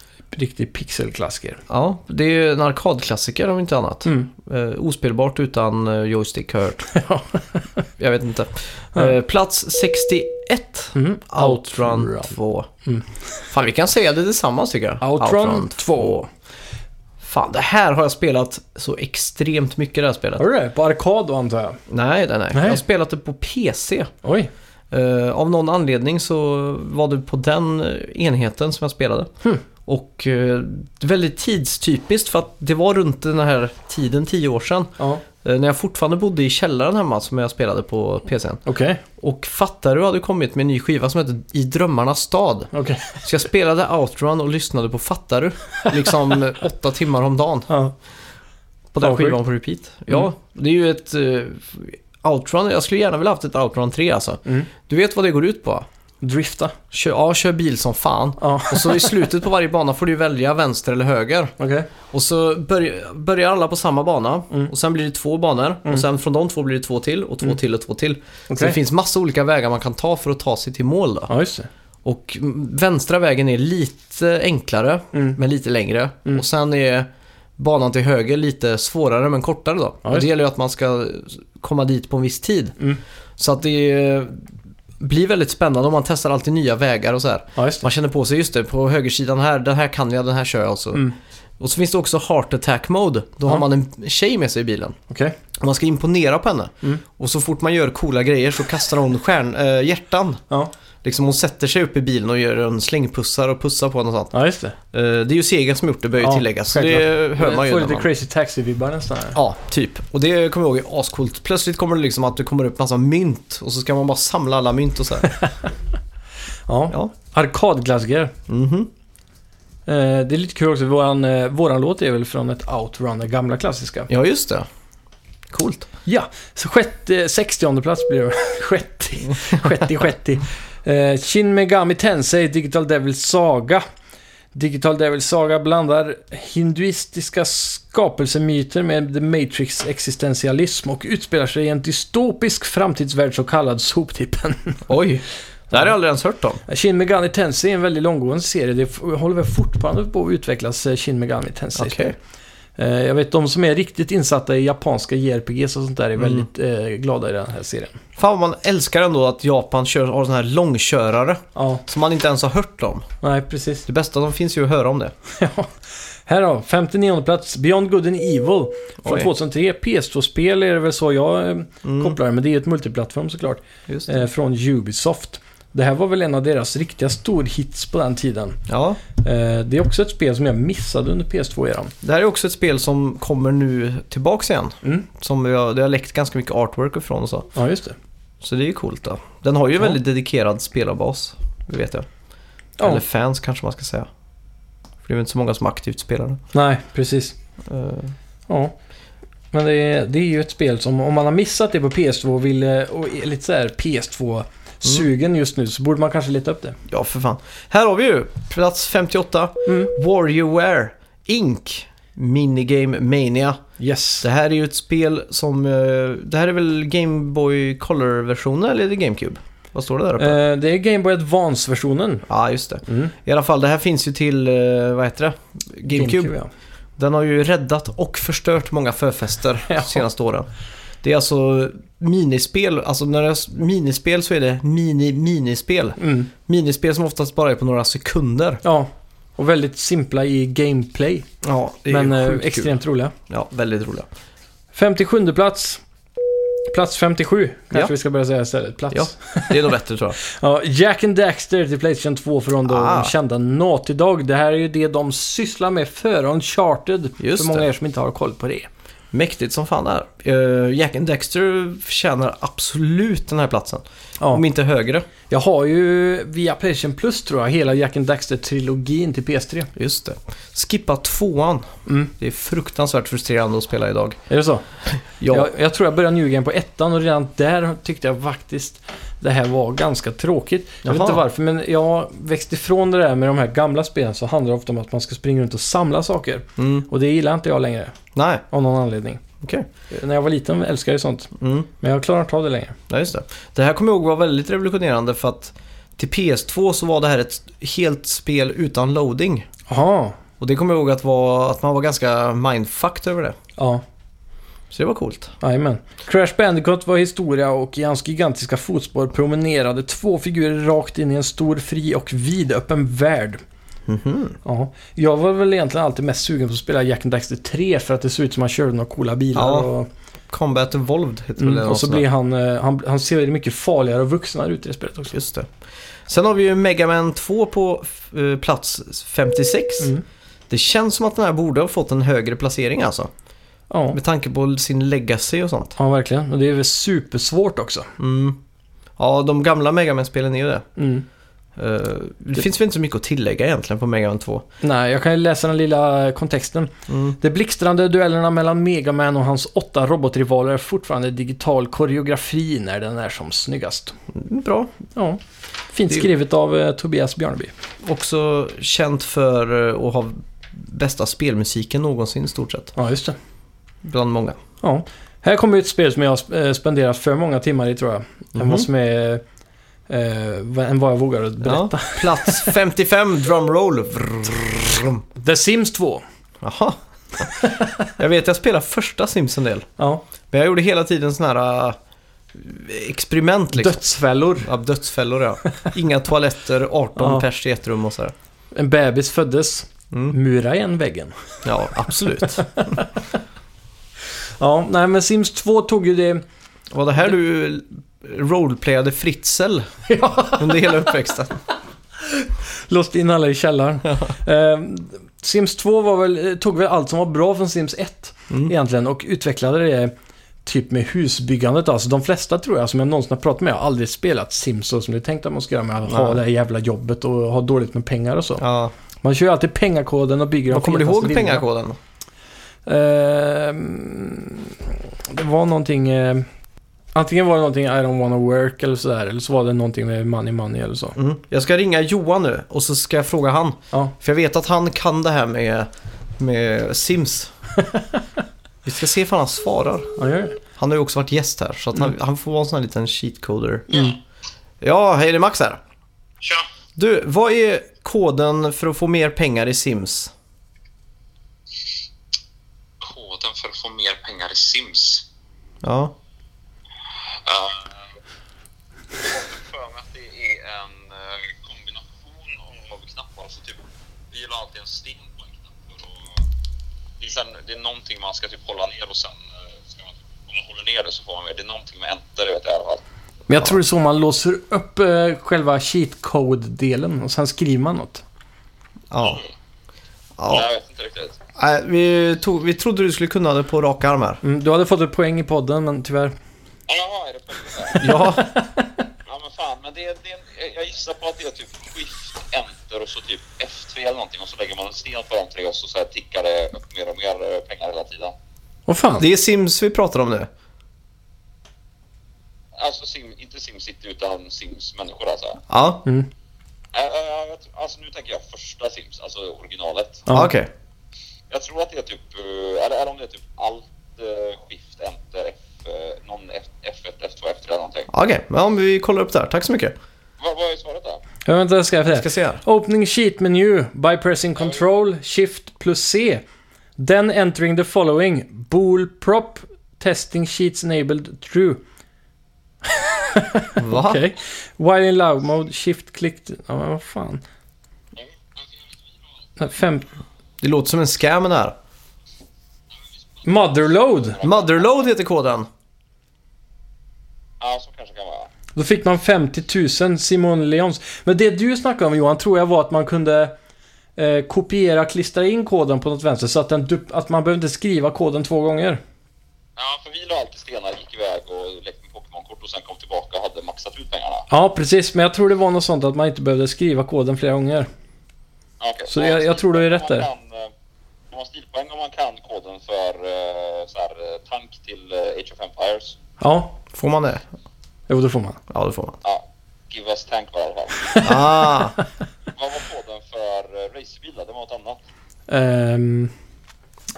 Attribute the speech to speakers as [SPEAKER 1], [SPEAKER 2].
[SPEAKER 1] Riktig pixelklassiker.
[SPEAKER 2] Ja, det är ju en arkadklassiker om inte annat.
[SPEAKER 1] Mm.
[SPEAKER 2] Eh, ospelbart utan eh, joystick har jag hört.
[SPEAKER 1] Ja.
[SPEAKER 2] Jag vet inte.
[SPEAKER 1] Ja.
[SPEAKER 2] Eh, plats 61.
[SPEAKER 1] Mm.
[SPEAKER 2] Outrun, 2.
[SPEAKER 1] Mm.
[SPEAKER 2] Fan, vi kan säga det tillsammans tycker jag.
[SPEAKER 1] Outrun 2.
[SPEAKER 2] Fan, det här har jag spelat så extremt mycket det här spelet.
[SPEAKER 1] Har du det? På arkad då antar jag?
[SPEAKER 2] Nej, nej, nej.
[SPEAKER 1] Nej.
[SPEAKER 2] Jag har spelat det på PC.
[SPEAKER 1] Oj.
[SPEAKER 2] Eh, av någon anledning så var det på den eh, enheten som jag spelade.
[SPEAKER 1] Hmm.
[SPEAKER 2] Och eh, väldigt tidstypiskt för att det var runt den här tiden, tio år sedan,
[SPEAKER 1] Ja.
[SPEAKER 2] eh, när jag fortfarande bodde i källaren hemma som jag spelade på PCn.
[SPEAKER 1] Okej.
[SPEAKER 2] Och Fattaru hade kommit med en ny skiva som hette I drömmarnas stad.
[SPEAKER 1] Okej.
[SPEAKER 2] Så jag spelade Outrun och lyssnade på Fattaru, liksom eh, åtta timmar om dagen.
[SPEAKER 1] Ja.
[SPEAKER 2] På den
[SPEAKER 1] Avsjukt.
[SPEAKER 2] skivan på repeat. Ja,
[SPEAKER 1] Mm.
[SPEAKER 2] det är ju ett eh, Outrun. Jag skulle gärna vilja haft ett Outrun 3 alltså.
[SPEAKER 1] Mm.
[SPEAKER 2] Du vet vad det går ut på? va?
[SPEAKER 1] Drifta.
[SPEAKER 2] Kör, ja, kör bil som fan.
[SPEAKER 1] Ja.
[SPEAKER 2] Och så i slutet på varje bana får du välja vänster eller höger.
[SPEAKER 1] Okej.
[SPEAKER 2] Och så börj- börjar alla på samma bana.
[SPEAKER 1] Mm.
[SPEAKER 2] Och sen blir det två banor.
[SPEAKER 1] Mm.
[SPEAKER 2] Och sen från de två blir det två till och två
[SPEAKER 1] Mm.
[SPEAKER 2] till och två till. Så det
[SPEAKER 1] Okej.
[SPEAKER 2] finns massa olika vägar man kan ta för att ta sig till mål då.
[SPEAKER 1] Ja, just det.
[SPEAKER 2] Och mm, vänstra vägen är lite enklare,
[SPEAKER 1] Mm.
[SPEAKER 2] men lite längre.
[SPEAKER 1] Mm.
[SPEAKER 2] Och sen är banan till höger lite svårare, men kortare då. och
[SPEAKER 1] Ja, just
[SPEAKER 2] det
[SPEAKER 1] det.
[SPEAKER 2] gäller ju att man ska komma dit på en viss tid.
[SPEAKER 1] Mm.
[SPEAKER 2] Så att det eh, blir väldigt spännande om man testar alltid nya vägar och så här.
[SPEAKER 1] Ja, just det.
[SPEAKER 2] Man känner på sig, just det, på högersidan här, den här kan jag, den här kör jag. Och så,
[SPEAKER 1] Mm.
[SPEAKER 2] och så finns det också heart attack mode. Då har
[SPEAKER 1] Ja.
[SPEAKER 2] man en tjej med sig i bilen.
[SPEAKER 1] Okej.
[SPEAKER 2] Och Man ska imponera på henne.
[SPEAKER 1] Mm.
[SPEAKER 2] Och så fort man gör coola grejer så kastar hon stjärn, eh, hjärtan.
[SPEAKER 1] Ja.
[SPEAKER 2] Liksom hon sätter sig upp i bilen och gör en slängpussar och pussar på henne och sånt.
[SPEAKER 1] ja, just det.
[SPEAKER 2] Eh, det är ju Sega som gjort det, bör ju
[SPEAKER 1] Ja,
[SPEAKER 2] tilläggas. Så det
[SPEAKER 1] självklart.
[SPEAKER 2] hör man ju.
[SPEAKER 1] Får
[SPEAKER 2] när
[SPEAKER 1] lite
[SPEAKER 2] man-
[SPEAKER 1] Crazy Taxi-vibbar nästan. här.
[SPEAKER 2] Ja, typ. Och det kommer jag ihåg är ascoolt. Plötsligt kommer det liksom att det kommer upp massa mynt och så ska man bara samla alla mynt och så här.
[SPEAKER 1] Ja.
[SPEAKER 2] Ja.
[SPEAKER 1] Arkadklassiker.
[SPEAKER 2] Mhm.
[SPEAKER 1] Eh, det är lite kul också. Våran, eh, våran låt är väl från ett Outrun, den gamla klassiska.
[SPEAKER 2] Ja, just det. Coolt.
[SPEAKER 1] Ja, så sjätte, 60 plats blir det. sjätte, sjätte, sjätte. Eh, Shin Megami Tensei, Digital Devil Saga. Digital Devil Saga blandar hinduistiska skapelsemyter med The Matrix existentialism och utspelar sig i en dystopisk framtidsvärld så kallad soptippen.
[SPEAKER 2] Oj. Det här har jag aldrig ens hört om.
[SPEAKER 1] Shin Megami
[SPEAKER 2] Typ.
[SPEAKER 1] Tensei är en väldigt långgående serie. Det f- håller väl fortfarande på att utvecklas, eh, Shin Megami Tensei.
[SPEAKER 2] Okej.
[SPEAKER 1] Eh, Jag vet de som är riktigt insatta i japanska JRPGs och sånt där är
[SPEAKER 2] Mm.
[SPEAKER 1] väldigt eh, glada i den här serien.
[SPEAKER 2] Fan vad man älskar ändå att Japan kör, har sådana här långkörare
[SPEAKER 1] Ja,
[SPEAKER 2] som man inte ens har hört om.
[SPEAKER 1] nej precis.
[SPEAKER 2] Det bästa som finns är ju att höra om det.
[SPEAKER 1] Ja. Här då, 59 plats, Beyond Good and Evil. Från
[SPEAKER 2] Oj.
[SPEAKER 1] 2003, PS2-spel är det väl så jag eh,
[SPEAKER 2] Mm,
[SPEAKER 1] kopplar det, men det är ju ett multiplattform såklart.
[SPEAKER 2] just det.
[SPEAKER 1] Eh, från Ubisoft. Det här var väl en av deras riktiga storhits på den tiden.
[SPEAKER 2] Ja,
[SPEAKER 1] Eh, det är också ett spel som jag missade under PS2-eran.
[SPEAKER 2] det här är också ett spel som kommer nu tillbaks igen.
[SPEAKER 1] Mm.
[SPEAKER 2] Som vi har, det har läckt ganska mycket artwork ifrån och så.
[SPEAKER 1] Ja, just det.
[SPEAKER 2] Så det är ju coolt då. Den har ju
[SPEAKER 1] Ja.
[SPEAKER 2] väldigt dedikerad spelarbas, det vet jag.
[SPEAKER 1] Ja.
[SPEAKER 2] Eller fans kanske man ska säga. För det är väl inte så många som aktivt spelar det.
[SPEAKER 1] Nej, precis.
[SPEAKER 2] Eh,
[SPEAKER 1] Ja. Men det är, det är ju ett spel som, om man har missat det på PS2 och, vill, eh, och är lite så här PS2-sugen
[SPEAKER 2] Mm.
[SPEAKER 1] just nu så borde man kanske leta upp det.
[SPEAKER 2] ja, för fan. Här har vi ju plats 58.
[SPEAKER 1] Mm.
[SPEAKER 2] Warriorware Inc. Minigame Mania.
[SPEAKER 1] Yes.
[SPEAKER 2] Det här är ju ett spel som... eh, Det här är väl Game Boy Color-versionen eller är det GameCube? Vad står det där uppe? Ja,
[SPEAKER 1] Eh, det är Game Boy Advance-versionen.
[SPEAKER 2] just det.
[SPEAKER 1] Mm.
[SPEAKER 2] I alla fall, det här finns ju till... eh, Vad heter det? GameCube.
[SPEAKER 1] ja.
[SPEAKER 2] Den har ju räddat och förstört många förfester
[SPEAKER 1] Ja.
[SPEAKER 2] de senaste åren. Det är alltså minispel, alltså när det är minispel så är det mini-minispel.
[SPEAKER 1] Mm.
[SPEAKER 2] Minispel som oftast bara är på några sekunder.
[SPEAKER 1] ja. Och väldigt simpla i gameplay.
[SPEAKER 2] Ja, det är
[SPEAKER 1] Men
[SPEAKER 2] ju
[SPEAKER 1] eh,
[SPEAKER 2] sjukt
[SPEAKER 1] extremt roliga.
[SPEAKER 2] kul. Ja, väldigt roliga.
[SPEAKER 1] 57 plats. Plats 57 kanske
[SPEAKER 2] Ja.
[SPEAKER 1] vi ska börja säga istället. Plats.
[SPEAKER 2] Ja. Det är nog bättre tror jag.
[SPEAKER 1] Ja, Jack and Daxter till Playstation 2 från då
[SPEAKER 2] Ah.
[SPEAKER 1] de kända Naughty Dog. Det här är ju det de sysslar med före Uncharted.
[SPEAKER 2] Just
[SPEAKER 1] för många
[SPEAKER 2] det.
[SPEAKER 1] er som inte har koll på det.
[SPEAKER 2] Mäktigt som fan det här. Eh, Jack and Dexter förtjänar absolut den här platsen.
[SPEAKER 1] Ja.
[SPEAKER 2] Om inte högre.
[SPEAKER 1] Jag har ju via Playstation Plus tror jag hela Jack and Daxter-trilogin till PS3.
[SPEAKER 2] Just det. Skippa tvåan.
[SPEAKER 1] Mm.
[SPEAKER 2] Det är fruktansvärt frustrerande att spela idag.
[SPEAKER 1] Är det så?
[SPEAKER 2] Ja,
[SPEAKER 1] Jag, jag tror jag började New Game på ettan och redan där tyckte jag faktiskt det här var ganska tråkigt. Jag vet
[SPEAKER 2] Jaha.
[SPEAKER 1] inte varför men jag växte ifrån det där med de här gamla spelen så handlar det ofta om att man ska springa runt och samla saker.
[SPEAKER 2] Mm.
[SPEAKER 1] Och det gillar inte jag längre
[SPEAKER 2] nej,
[SPEAKER 1] av någon anledning.
[SPEAKER 2] okej.
[SPEAKER 1] När jag var liten älskade jag ju sånt.
[SPEAKER 2] Mm.
[SPEAKER 1] Men jag klarar inte av det längre.
[SPEAKER 2] Ja, just det. Det här kommer jag ihåg var väldigt revolutionerande för att till PS2 så var det här ett helt spel utan loading.
[SPEAKER 1] Jaha.
[SPEAKER 2] Och det kommer jag ihåg att, var, att man var ganska mindfucked över det.
[SPEAKER 1] Ja,
[SPEAKER 2] Så det var coolt.
[SPEAKER 1] jajamän. Crash Bandicoot var historia och i hans gigantiska fotspår promenerade två figurer rakt in i en stor, fri och vidöppen värld.
[SPEAKER 2] Mhm.
[SPEAKER 1] Ja. Jag var väl egentligen alltid mest sugen på att spela Jack and Daxter 3 för att det såg ut som han körde några coola bilar.
[SPEAKER 2] Ja,
[SPEAKER 1] och,
[SPEAKER 2] Combat Evolved heter väl
[SPEAKER 1] mm,
[SPEAKER 2] det
[SPEAKER 1] och så
[SPEAKER 2] något sånt där.
[SPEAKER 1] blir han, eh, han, han ser mycket farligare och vuxnare ut i det spelet också.
[SPEAKER 2] Just det. Sen har vi ju Mega Man 2 på eh, plats 56.
[SPEAKER 1] Mm.
[SPEAKER 2] Det känns som att den här borde ha fått en högre placering alltså.
[SPEAKER 1] Ja.
[SPEAKER 2] Med tanke på sin legacy och sånt.
[SPEAKER 1] ja, verkligen. Och det är väl supersvårt också.
[SPEAKER 2] Mm. Ja, de gamla Mega Man-spelen är ju det.
[SPEAKER 1] Mm.
[SPEAKER 2] Eh, det, finns väl inte så mycket att tillägga egentligen på Mega Man 2.
[SPEAKER 1] Nej, jag kan ju läsa den lilla kontexten.
[SPEAKER 2] Mm.
[SPEAKER 1] De blixtrande duellerna mellan Megaman och hans åtta robotrivaler är fortfarande digital koreografi när den är som snyggast.
[SPEAKER 2] Bra.
[SPEAKER 1] Ja, fint
[SPEAKER 2] Det är-
[SPEAKER 1] skrivet av eh, Tobias Björneby.
[SPEAKER 2] Också känt för eh, att ha bästa spelmusiken någonsin i stort sett.
[SPEAKER 1] Ja, just det.
[SPEAKER 2] Bland många.
[SPEAKER 1] Ja. Här kommer ett spel som jag har eh, spenderat för många timmar i tror jag. Än
[SPEAKER 2] Mhm.
[SPEAKER 1] vad som är... Eh, vad- än vad jag vågar berätta.
[SPEAKER 2] Ja. Plats 55, drumroll. Vrrrrum.
[SPEAKER 1] The Sims 2.
[SPEAKER 2] Jaha. Jag vet, jag spelade första Sims en del.
[SPEAKER 1] Ja.
[SPEAKER 2] Men jag gjorde hela tiden sådana här eh, experiment liksom.
[SPEAKER 1] Dödsfällor.
[SPEAKER 2] Ja, dödsfällor ja. Inga toaletter, 18
[SPEAKER 1] Ja.
[SPEAKER 2] pers i ett rum och sådär.
[SPEAKER 1] En bebis föddes.
[SPEAKER 2] Mm.
[SPEAKER 1] Mura igen väggen.
[SPEAKER 2] Ja, absolut.
[SPEAKER 1] Ja, nej men Sims 2 tog ju det...
[SPEAKER 2] Var det här du roleplayade Fritzl under hela uppväxten?
[SPEAKER 1] Låst in alla i källaren. Eh, Sims 2 var väl, eh, tog väl allt som var bra från Sims 1
[SPEAKER 2] Mm.
[SPEAKER 1] egentligen och utvecklade det typ med husbyggandet. Alltså de flesta tror jag som jag någonsin har pratat med har aldrig spelat Sims så som det är tänkt att man ska göra med att ha
[SPEAKER 2] Nej.
[SPEAKER 1] det här jävla jobbet och ha dåligt med pengar och så.
[SPEAKER 2] Ja.
[SPEAKER 1] Man kör ju alltid pengakoden och bygger
[SPEAKER 2] Vad
[SPEAKER 1] den
[SPEAKER 2] kommer du
[SPEAKER 1] fetaste
[SPEAKER 2] ihåg
[SPEAKER 1] villan.
[SPEAKER 2] pengakoden?
[SPEAKER 1] Eh, det var någonting... Eh, antingen var det någonting I don't wanna work eller sådär eller så var det någonting med money money eller så.
[SPEAKER 2] Mm. Jag ska ringa Johan nu och så ska jag fråga han.
[SPEAKER 1] Ja.
[SPEAKER 2] För jag vet att han kan det här med, med Sims. Vi ska se ifall han svarar.
[SPEAKER 1] Ja, gör det.
[SPEAKER 2] Han har ju också varit gäst här så att han, han får vara en sån här liten cheatcoder. Ja, hej det är Max här.
[SPEAKER 3] Tja!
[SPEAKER 2] Du, vad är koden för att få mer pengar i Sims?
[SPEAKER 3] Sims.
[SPEAKER 2] Ja.
[SPEAKER 3] Eh, och för mig att det är en eh, kombination av knappar. Så typ, vi gillar alltid en stim på en knapp. för att- Det är, sen, det är någonting man ska typ hålla ner och sen eh, ska man, om man håller ner det så får man med. Det är någonting med enter, jag vet i alla fall.
[SPEAKER 1] Men jag tror det är så man låser upp eh, själva cheat code-delen och sen skriver man något.
[SPEAKER 2] Ja.
[SPEAKER 3] Ja.
[SPEAKER 2] ja.
[SPEAKER 3] Jag vet inte riktigt.
[SPEAKER 2] Nej, vi, tog, vi trodde du skulle kunna det på rak arm här.
[SPEAKER 1] Mm, du hade fått ett poäng i podden, men tyvärr.
[SPEAKER 3] Jaha, är det på
[SPEAKER 2] Ja.
[SPEAKER 3] Ja men fan, men det, det, jag gissar på att det är typ skift, enter och så typ F3 eller någonting och så lägger man en sten på de tre och så, så här tickar det upp mer och mer eh, pengar hela tiden.
[SPEAKER 1] Åh fan.
[SPEAKER 2] Det är Sims vi pratar om nu.
[SPEAKER 3] Alltså sim, inte SimCity utan Sims människor alltså.
[SPEAKER 2] Ja,
[SPEAKER 3] Äh, äh, jag, tror- alltså nu tänker jag första Sims, alltså originalet.
[SPEAKER 2] ja. okej.
[SPEAKER 3] Jag tror att det är typ, eh, eller, eller om det är typ allt eh, skift, enter, F, eh, någon F, F1, F2, F3 eller någonting.
[SPEAKER 2] Ja, Okej, ja, men vi kollar upp det här. Tack så mycket.
[SPEAKER 3] Vad, vad är svaret där?
[SPEAKER 1] Jag vänta, jag ska jag
[SPEAKER 2] Ska se här.
[SPEAKER 1] Opening sheet menu by pressing control shift plus C. Then entering the following. Bool prop testing sheets enabled true.
[SPEAKER 2] Va?
[SPEAKER 1] Okej. While in loud mode shift click. Ja, men vad fan. Nej, Fem...
[SPEAKER 2] Det låter som en scam det här.
[SPEAKER 1] Motherload.
[SPEAKER 2] Motherload heter koden.
[SPEAKER 3] Ja, så kanske kan vara.
[SPEAKER 1] Då fick man 50 000 Simon Leons. Men det du snackade om Johan, tror jag var att man kunde eh, kopiera, klistra in koden på något vänster så att, den, dup- att man behövde skriva koden två gånger.
[SPEAKER 3] Ja, för vi la alltid stenar, gick iväg och lekte med Pokémon-kort och sen kom tillbaka och hade maxat ut pengarna.
[SPEAKER 1] Ja, precis. Men jag tror det var något sånt att man inte behövde skriva koden flera gånger.
[SPEAKER 3] Ja, okej.
[SPEAKER 1] Så
[SPEAKER 3] Ja,
[SPEAKER 1] jag- jag tror du är rätt
[SPEAKER 3] man
[SPEAKER 1] där.
[SPEAKER 3] kan, eh, Om man stilpoäng om man kan koden för eh, så här, eh, tank till eh, Age of Empires.
[SPEAKER 1] Ja,
[SPEAKER 2] Får man det?
[SPEAKER 1] jo det får man.
[SPEAKER 2] Ja, det får man.
[SPEAKER 3] Ja, give us tank var det i alla fall.
[SPEAKER 2] Ah,
[SPEAKER 3] Vad var koden för eh, racerbilar? Det var något annat.
[SPEAKER 1] Ehm,